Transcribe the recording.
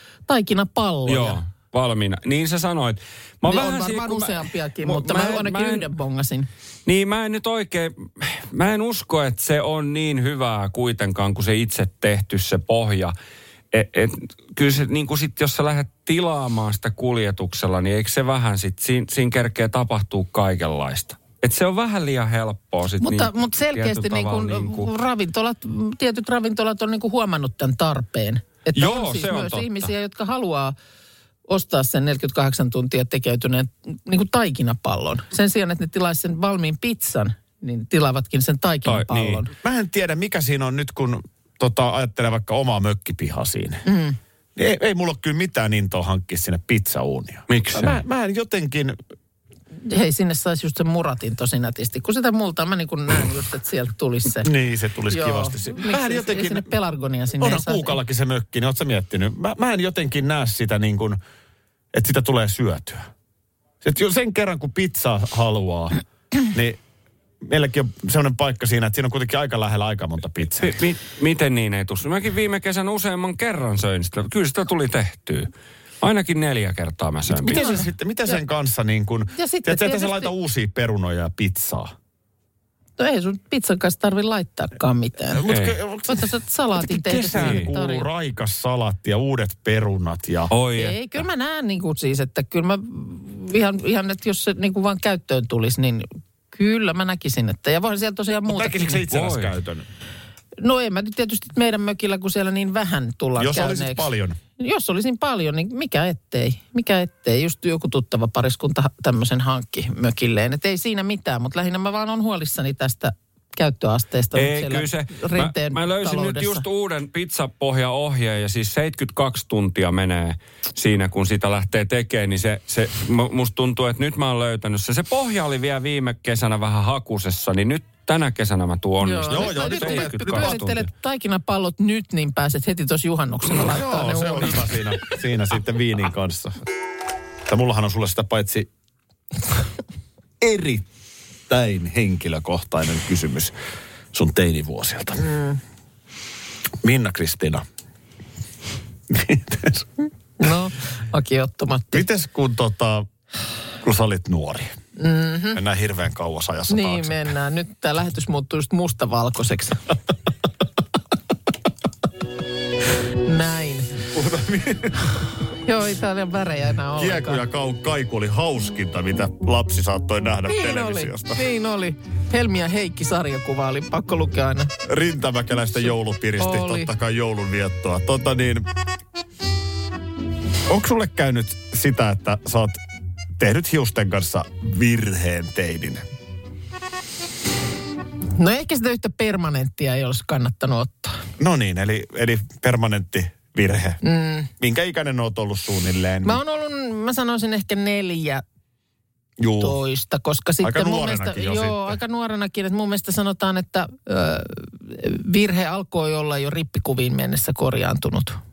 taikinapalloja. Joo, valmiina. Niin sä sanoit. Mä oon Ne on siinä, varmaan kun mä- useampiakin, mu- mutta mä, en- ainakin en- yhden bongasin. Niin mä en nyt oikein, mä en usko, että se on niin hyvää kuitenkaan, kun se itse tehty se pohja. Et, et, kyllä se, niin kuin sit, jos sä lähdet tilaamaan sitä kuljetuksella, niin eikö se vähän sit, siinä, siinä kerkee tapahtuu kaikenlaista. Et se on vähän liian helppoa sit Mutta, niin, niin, mutta selkeästi tietyllä niin kuin, tavalla niinku- ravintolat, tietyt ravintolat on niin kuin huomannut tämän tarpeen. Että Joo, on siis se on myös totta. ihmisiä, jotka haluaa ostaa sen 48 tuntia tekeytyneen niin kuin taikinapallon. Sen sijaan, että ne tilaisi sen valmiin pizzan, niin tilaavatkin sen taikinapallon. Niin. Mä en tiedä, mikä siinä on nyt, kun tota, ajattelee vaikka omaa mökkipihaa siinä. Mm. Ei, ei mulla ole kyllä mitään intoa hankkia sinne pizzauunia. Miksi? Mä, mä en jotenkin, niin. Hei, sinne saisi just sen muratin tosi nätisti. Kun sitä multaa mä niin kuin näen just, että sieltä tulisi se. niin se tulisi Joo. kivasti. si- Miksi Mä en ei- ei sinne jotenkin, pelargonia sinne onhan ei saa- kuukallakin se mökki, niin oot sä miettinyt? Mä, mä en jotenkin näe sitä niin kuin, että sitä tulee syötyä. Et jo sen kerran, kun pizza haluaa, niin meilläkin on sellainen paikka siinä, että siinä on kuitenkin aika lähellä aika monta pizzaa. Mi- mi- miten niin ei tussu? Mäkin viime kesän useamman kerran söin sitä. Kyllä sitä tuli tehtyä. Ainakin neljä kertaa mä söin. Miten, se sitten, miten sen kanssa niin kuin, Ja sitten että sä tietysti- laita uusia perunoja ja pizzaa. No ei sun pizzan kanssa tarvi laittaakaan mitään. Mut Ei. ke- onks- Otat sä salaatin tehdä Kesään sinne Niin. kuuluu tarjolla. raikas salatti ja uudet perunat ja... Oi, Ei, kyllä mä näen niin kuin siis, että kyllä mä ihan, ihan että jos se niin kuin vaan käyttöön tulisi, niin kyllä mä näkisin, että ja voihan siellä tosiaan muuta. Näkisikö se itsellesi Voi. käytön? No ei mä nyt tietysti meidän mökillä, kun siellä niin vähän tullaan Jos käyneeksi. olisit paljon. Jos olisin paljon, niin mikä ettei. Mikä ettei. Just joku tuttava pariskunta tämmöisen hankki mökilleen. Et ei siinä mitään, mutta lähinnä mä vaan on huolissani tästä käyttöasteesta. nyt Ei, siellä kyllä se. Rinteen Mä, mä löysin taloudessa. nyt just uuden pizzapohjaohjeen ja siis 72 tuntia menee siinä, kun sitä lähtee tekemään. Niin se, se mu- musta tuntuu, että nyt mä oon löytänyt se. Se pohja oli vielä viime kesänä vähän hakusessa, niin nyt tänä kesänä mä tuon onnistunut. Joo, joo, nyt nyt, nyt, tulee- nyt nyt pyörittelet taikinapallot nyt, niin pääset heti tuossa juhannuksena laittaa ne Joo, se on uuniin. hyvä siinä, siinä sitten viinin kanssa. Ja mullahan on sulle sitä paitsi erittäin henkilökohtainen kysymys sun teinivuosilta. Mm. Minna Kristina, mites, No, Aki ottamatta. mites kun, tota, kun sä olit nuori? Mm-hmm. Mennään hirveän kauas ajassa Mhm. Niin taakse. mennään. Nyt tämä lähetys muuttuu just mustavalkoiseksi. Näin. Joo, ei täällä värejä enää Kieku ollenkaan. ja kau- kaiku oli hauskinta, mitä lapsi saattoi nähdä Niin oli, televisiosta. niin oli. Helmi ja Heikki sarjakuva oli pakko lukea aina. rintamäkeläisten joulupiristi, Oli. totta kai joulun viettoa. Tota niin, onko sulle käynyt sitä, että sä oot tehnyt hiusten kanssa virheen teinin? No ehkä sitä yhtä permanenttia ei olisi kannattanut ottaa. No niin, eli, eli permanentti virhe. Mm. Minkä ikäinen oot ollut suunnilleen? Mä oon ollut, mä sanoisin ehkä neljä Juu. 12, koska sitten mun nuorenakin mielestä, jo joo, sitten. aika nuorenakin, että mun mielestä sanotaan, että ö, virhe alkoi olla jo rippikuviin mennessä korjaantunut.